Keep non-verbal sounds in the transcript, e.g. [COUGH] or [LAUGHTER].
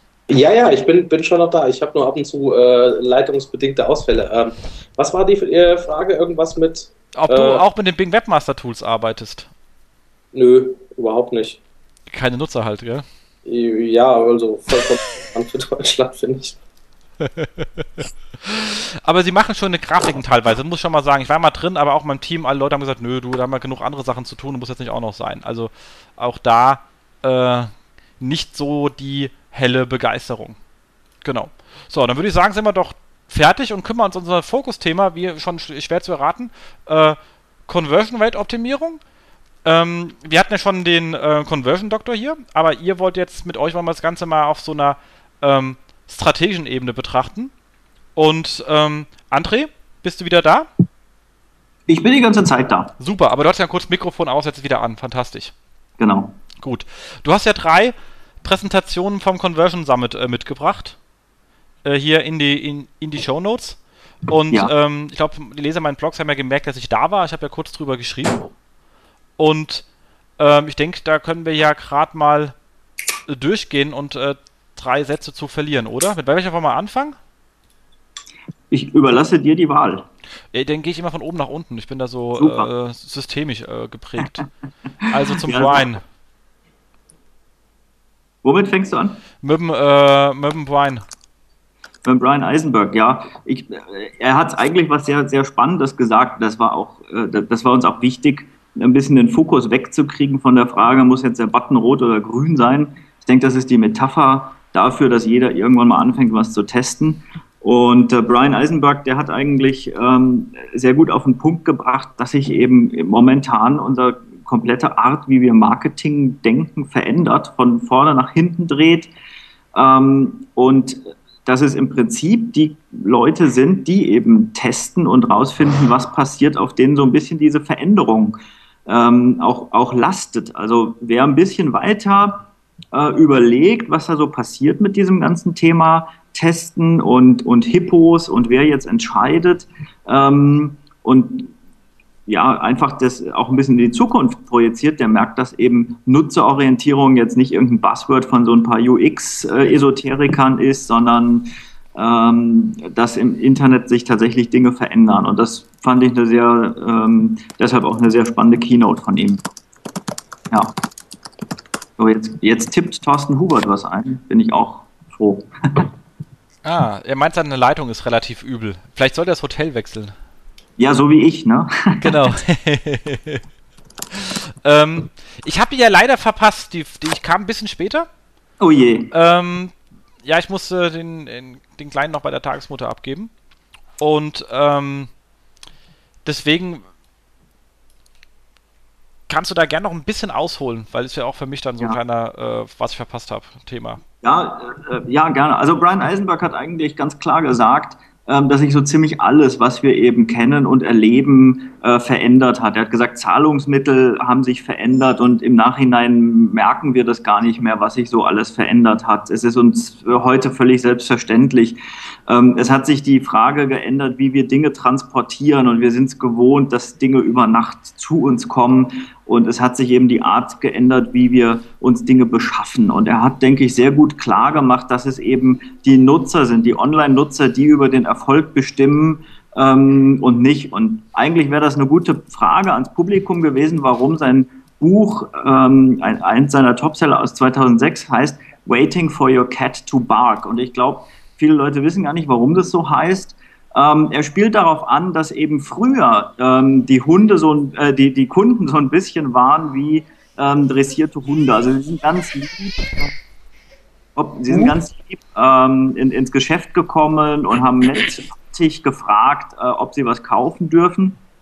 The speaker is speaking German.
Ja, ja, ich bin, bin schon noch da. Ich habe nur ab und zu äh, leitungsbedingte Ausfälle. Ähm, was war die äh, Frage? Irgendwas mit. Ob äh, du auch mit den Bing Webmaster Tools arbeitest? Nö, überhaupt nicht. Keine Nutzer halt, gell? Ja, also vollkommen [LAUGHS] für Deutschland, finde ich. Aber sie machen schon eine Grafiken teilweise, muss schon mal sagen. Ich war mal drin, aber auch mein Team, alle Leute haben gesagt, nö, du, da haben wir genug andere Sachen zu tun, muss jetzt nicht auch noch sein. Also auch da äh, nicht so die helle Begeisterung. Genau. So, dann würde ich sagen, sind wir doch fertig und kümmern uns um unser Fokusthema, wie schon schwer zu erraten, äh, Conversion Rate Optimierung. Ähm, wir hatten ja schon den äh, Conversion Doktor hier, aber ihr wollt jetzt mit euch wir das Ganze mal auf so einer ähm, strategischen Ebene betrachten. Und ähm, André, bist du wieder da? Ich bin die ganze Zeit da. Super, aber du hast ja kurz Mikrofon aus, jetzt wieder an. Fantastisch. Genau. Gut. Du hast ja drei Präsentationen vom Conversion Summit äh, mitgebracht. Äh, hier in die, in, in die Show Notes. Und ja. ähm, ich glaube, die Leser meinen Blogs haben ja gemerkt, dass ich da war. Ich habe ja kurz drüber geschrieben. Und ähm, ich denke, da können wir ja gerade mal äh, durchgehen und äh, drei Sätze zu verlieren, oder? Mit welcher wollen wir anfangen? Ich überlasse dir die Wahl. Ja, den gehe ich immer von oben nach unten. Ich bin da so äh, systemisch äh, geprägt. [LAUGHS] also zum ja, Brian. Womit fängst du an? Mit dem, äh, mit dem Brian. Mit Brian Eisenberg, ja. Ich, äh, er hat eigentlich was sehr, sehr Spannendes gesagt. Das war auch, äh, das war uns auch wichtig, ein bisschen den Fokus wegzukriegen von der Frage, muss jetzt der Button rot oder grün sein? Ich denke, das ist die Metapher dafür, dass jeder irgendwann mal anfängt, was zu testen. Und äh, Brian Eisenberg, der hat eigentlich ähm, sehr gut auf den Punkt gebracht, dass sich eben momentan unsere komplette Art, wie wir Marketing denken, verändert, von vorne nach hinten dreht. Ähm, und dass es im Prinzip die Leute sind, die eben testen und rausfinden, was passiert, auf denen so ein bisschen diese Veränderung ähm, auch, auch lastet. Also wer ein bisschen weiter äh, überlegt, was da so passiert mit diesem ganzen Thema Testen und, und Hippos und wer jetzt entscheidet ähm, und ja, einfach das auch ein bisschen in die Zukunft projiziert, der merkt, dass eben Nutzerorientierung jetzt nicht irgendein Buzzword von so ein paar UX-Esoterikern ist, sondern ähm, dass im Internet sich tatsächlich Dinge verändern. Und das fand ich eine sehr, ähm, deshalb auch eine sehr spannende Keynote von ihm. Ja. So, jetzt, jetzt tippt Thorsten Hubert was ein, bin ich auch froh. [LAUGHS] ah, er meint, seine Leitung ist relativ übel. Vielleicht soll er das Hotel wechseln. Ja, so wie ich, ne? [LAUGHS] Genau. [LAUGHS] ähm, ich habe die ja leider verpasst. Die, die, ich kam ein bisschen später. Oh je. Ähm, ja, ich musste den, den, den, Kleinen noch bei der Tagesmutter abgeben. Und ähm, deswegen kannst du da gerne noch ein bisschen ausholen, weil es ja auch für mich dann so ja. ein kleiner, äh, was ich verpasst habe, Thema. Ja, äh, ja, gerne. Also Brian Eisenberg hat eigentlich ganz klar gesagt, ähm, dass sich so ziemlich alles, was wir eben kennen und erleben, äh, verändert hat. Er hat gesagt, Zahlungsmittel haben sich verändert und im Nachhinein merken wir das gar nicht mehr, was sich so alles verändert hat. Es ist uns heute völlig selbstverständlich. Ähm, es hat sich die Frage geändert, wie wir Dinge transportieren und wir sind es gewohnt, dass Dinge über Nacht zu uns kommen und es hat sich eben die Art geändert, wie wir uns Dinge beschaffen. Und er hat, denke ich, sehr gut klar gemacht, dass es eben die Nutzer sind, die Online-Nutzer, die über den Erfolg bestimmen ähm, und nicht. Und eigentlich wäre das eine gute Frage ans Publikum gewesen, warum sein Buch, ähm, ein, eins seiner Topseller aus 2006 heißt Waiting for Your Cat to Bark. Und ich glaube, viele Leute wissen gar nicht, warum das so heißt. Ähm, er spielt darauf an, dass eben früher ähm, die Hunde so, äh, die, die Kunden so ein bisschen waren wie ähm, dressierte Hunde. Also sie sind ganz lieb, ob, sie sind mhm. ganz lieb ähm, in, ins Geschäft gekommen und haben nettig gefragt, äh, ob sie was kaufen dürfen.